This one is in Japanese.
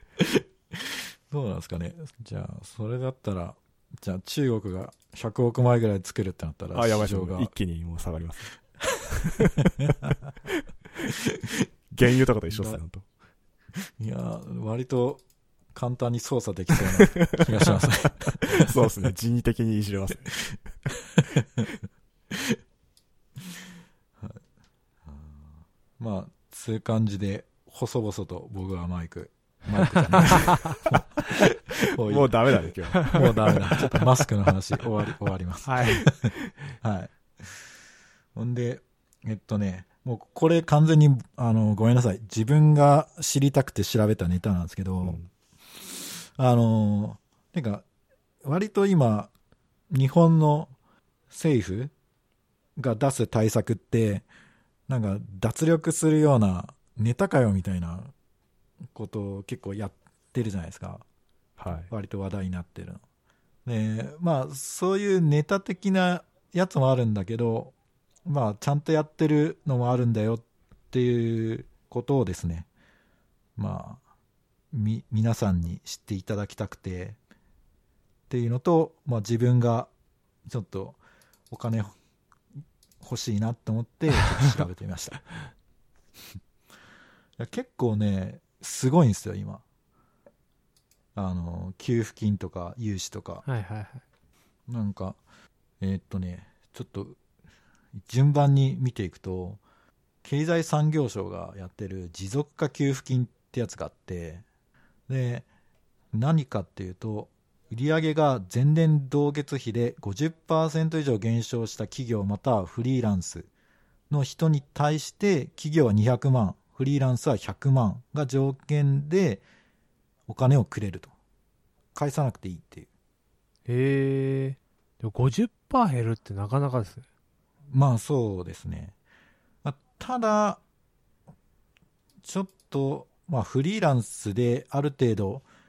どうなんですかね。じゃあ、それだったら、じゃあ中国が100億枚ぐらい作るってなったら、あやばい市場が一気にもう下がります原油とかと一緒っすねほんといやー、割と簡単に操作できそうな気がします ね。そうですね。人為的にいじれますね。まあ、そういう感じで、細々と僕はマイク、マイクじゃ ない。もういいもうダメだね、今 日。もうダメだ。ちょっとマスクの話、終わり、終わります。はい。はい。ほんで、えっとね、もうこれ完全に、あの、ごめんなさい。自分が知りたくて調べたネタなんですけど、あの、てか、割と今、日本の政府が出す対策って、なんか脱力するようなネタかよみたいなことを結構やってるじゃないですか。はい。割と話題になってるの。で、まあ、そういうネタ的なやつもあるんだけど、まあ、ちゃんとやってるのもあるんだよっていうことをですね、まあ、み、皆さんに知っていただきたくて、っていうのと、まあ自分がちょっとお金欲しいなと思って、ちょっと調べてみました。い や結構ね、すごいんですよ、今。あの、給付金とか融資とか。はいはいはい。なんか、えーっとね、ちょっと、順番に見ていくと、経済産業省がやってる持続化給付金ってやつがあって、で、何かっていうと、売上が前年同月比で50%以上減少した企業またはフリーランスの人に対して、企業は200万、フリーランスは100万が条件でお金をくれると。返さなくていいっていう。えー、でも50%減るってなかなかですね。まあそうですね。まあ、ただ、ちょっと、まあフリーランスである程度、